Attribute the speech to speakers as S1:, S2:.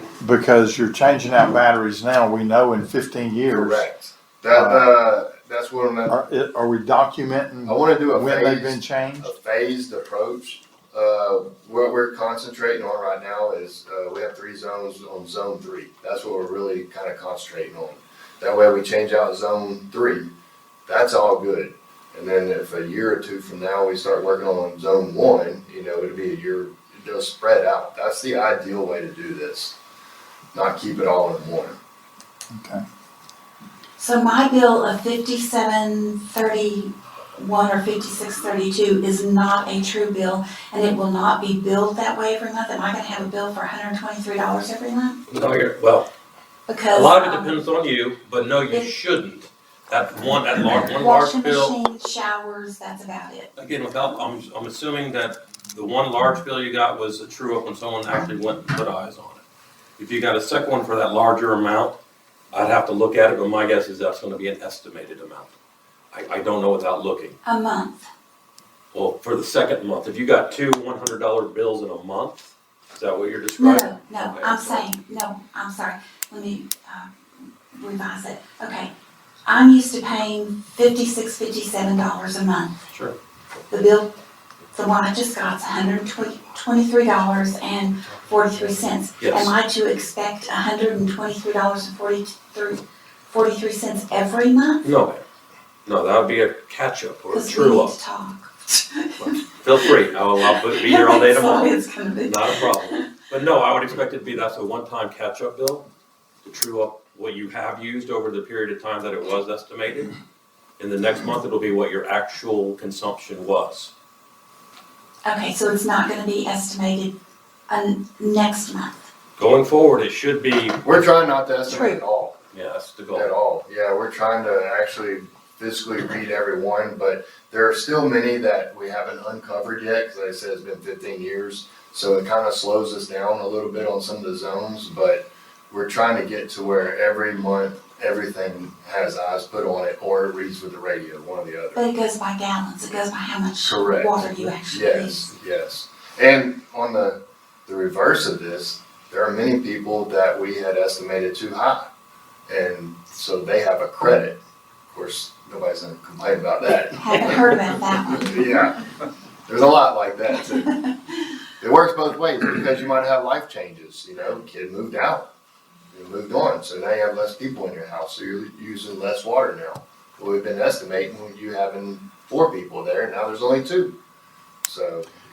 S1: Because you're changing out batteries now, we know in fifteen years.
S2: Correct. That, uh, that's what I'm, I
S1: Are, it- are we documenting
S2: wanna do a
S1: when they've
S2: phased-
S1: been changed?
S2: a phased approach. Uh, what we're concentrating on right now is, uh, we have three zones on zone three. That's what we're really kind of concentrating on. That way we change out zone three. That's all good. And then if a year or two from now, we start working on zone one, you know, it'll be a year, it'll spread out. That's the ideal way to do this. Not keep it all in one.
S1: Okay.
S3: so my bill of fifty-seven thirty-one or fifty-six thirty-two is not a true bill, and it will not be billed that way every month, am I gonna have a bill for hundred and twenty-three dollars every month?
S4: No, you're- Well, a
S3: Because.
S4: lot of it
S3: um,
S4: depends on you, but no, you
S3: It-
S4: shouldn't. That one, that large, one
S3: Washing
S4: large bill,
S3: machine, showers, that's about it.
S4: again, without, I'm, I'm assuming that the one large bill you got was a true up when someone actually went and put eyes on it. If you got a second one for that larger amount, I'd have to look at it, but my guess is that's gonna be an estimated amount. I, I don't know without looking.
S3: A month,
S4: Well, for the second month, if you got two one hundred dollar bills in a month, is that what you're describing?
S3: no, no, I'm saying, no, I'm sorry, let me, uh, revise it, okay. I'm used to paying fifty-six, fifty-seven dollars a month.
S4: Sure.
S3: The bill, the one I just got's a hundred and twenty, twenty-three dollars and forty-three cents.
S4: Yes.
S3: Am I to expect a hundred and twenty-three dollars and forty-three, forty-three cents every month?
S4: No, ma'am. no, that would be a catch up or a
S3: Because we
S4: true
S3: need
S4: up.
S3: to talk.
S4: Feel free, I'll, I'll put- be here all day
S3: That's all
S4: tomorrow,
S3: it's gonna be.
S4: not a problem. But no, I would expect it to be, that's a one-time catch-up bill, to true up what you have used over the period of time that it was estimated. In the next month, it'll be what your actual consumption was.
S3: Okay, so it's not gonna be estimated, um, next month?
S4: Going forward, it should be,
S2: We're trying not to estimate at all.
S4: yeah, that's the goal.
S2: At all, yeah, we're trying to actually physically read every one, but there are still many that we haven't uncovered yet, cause like I said, it's been fifteen years. So it kinda slows us down a little bit on some of the zones, but we're trying to get to where every month, everything has eyes put on it, or it reads with the radio, one or the other.
S3: But it goes by gallons, it goes by how much
S2: Correct.
S3: water you actually use.
S2: Yes, yes. And on the, the reverse of this, there are many people that we had estimated too high. And so they have a credit. Of course, nobody's gonna complain about that.
S3: Haven't heard about that one.
S2: Yeah, there's a lot like that too. It works both ways because you might have life changes, you know, kid moved out. You moved on, so now you have less people in your house, so you're using less water now. Well, we've been estimating you having four people there, and now there's only two. So